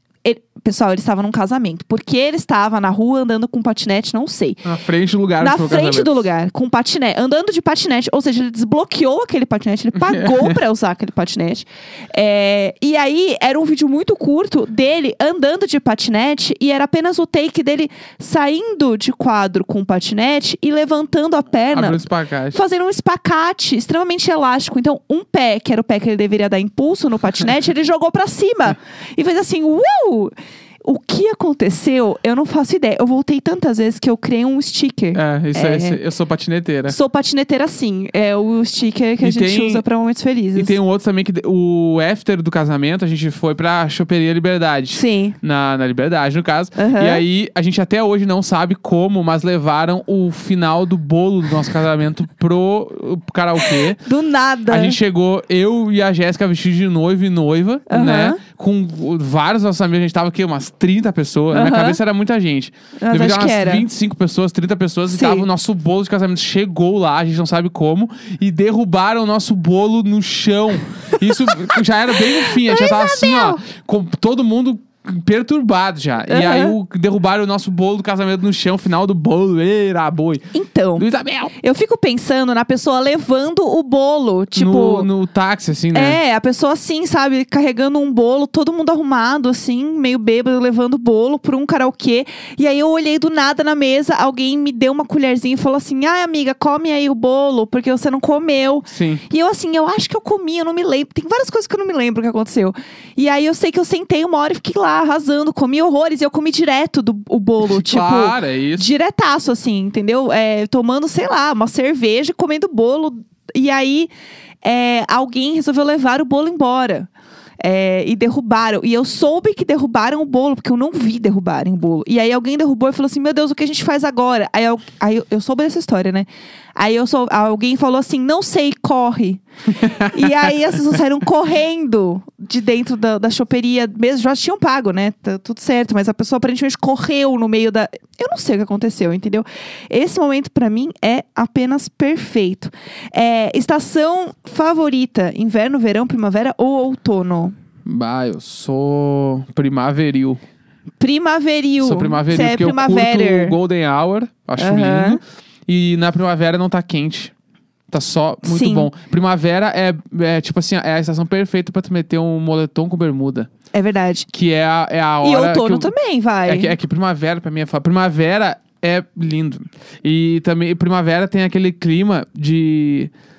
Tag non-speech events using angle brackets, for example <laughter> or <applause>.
Ele- pessoal, ele estava num casamento. Porque ele estava na rua andando com patinete, não sei. Na frente do lugar. Na onde foi o frente casamento. do lugar, com patinete, andando de patinete, ou seja, ele desbloqueou aquele patinete, ele <laughs> pagou pra usar aquele patinete. É, e aí era um vídeo muito curto dele andando de patinete e era apenas o take dele saindo de quadro com o patinete e levantando a perna Abriu esse pacote. fazendo um espacate extremamente elástico. Então, um pé, que era o pé que ele deveria dar impulso no <laughs> patinete, ele jogou pra cima e fez assim, uau! O que aconteceu? Eu não faço ideia. Eu voltei tantas vezes que eu criei um sticker. É, isso É. é. isso é- eu sou patineteira. Sou patineteira sim. É o sticker que a E gente tem- usa pra momentos felizes. E tem um outro também que. O after do casamento, a gente foi pra Choperia Liberdade. Sim. Na, na Liberdade, no caso. Aham. E aí, a gente até hoje não sabe como, mas levaram o final do bolo do nosso casamento pro uh, karaokê. <laughs> Do nada. A gente chegou, eu e a Jéssica vestidos de noivo e noiva, Aham. né? Com o- vários nossos amigos, a gente tava aqui, umas 30 pessoas. né? Na minha Aham. cabeça era muita gente. Mas Devia ter acho que umas era. 25 pessoas, 30 pessoas, e Sim. tava o nosso bolo de casamento. Chegou lá, a gente não sabe como, e derrubaram o nosso bolo no chão. Isso já era bem no fim, a gente já tava assim, ó, com todo mundo perturbado já. E aí Aham. o- derrubaram o nosso bolo do casamento no chão, final do bolo, era boi. Então, Luiz Abel! eu fico pensando na pessoa levando o bolo. Tipo. no, no táxi, assim, né? É, a pessoa assim, sabe, carregando um bolo, todo mundo arrumado, assim, meio bêbado, levando o bolo por um karaokê. E aí eu olhei do nada na mesa, alguém me deu uma colherzinha e falou assim: ai, amiga, come aí o bolo, porque você não comeu. Sim. E eu, assim, eu acho que eu comi, eu não me lembro. Tem várias coisas que eu não me lembro que aconteceu. E aí eu sei que eu sentei uma hora e fiquei lá arrasando, comi horrores, e eu comi direto do o bolo. tipo, Claro, é isso. diretaço, assim, entendeu? É, tomando, sei lá, uma cerveja e comendo bolo. E aí, é, alguém resolveu levar o bolo embora. É, e derrubaram. E eu soube que derrubaram o bolo, porque eu não vi derrubarem o bolo. E aí alguém derrubou e falou assim: Meu Deus, o que a gente faz agora? Aí, eu, aí eu, eu soube dessa história, né? Aí eu sou, alguém falou assim: Não sei, corre. e aí as pessoas saíram correndo de dentro da, da choperia, mesmo já tinham pago, né? Tá tudo certo, mas a pessoa aparentemente correu no meio da. Eu não sei o que aconteceu, entendeu? Esse momento pra mim é apenas perfeito. É, estação favorita: inverno, verão, primavera ou outono? Bah, eu sou primaveril. Primaveril. Sou primaveril, Você é porque eu primavera. curto o Golden Hour, acho Aham. lindo. E na primavera não tá quente. Tá só muito Sim. bom. Primavera é, é tipo assim, é a estação perfeita pra tu meter um moletom com bermuda. É verdade. Que é a, é a hora. E outono que eu- também, vai. É que, é que primavera, pra mim, é fa- Primavera é lindo. E também, primavera tem aquele clima de.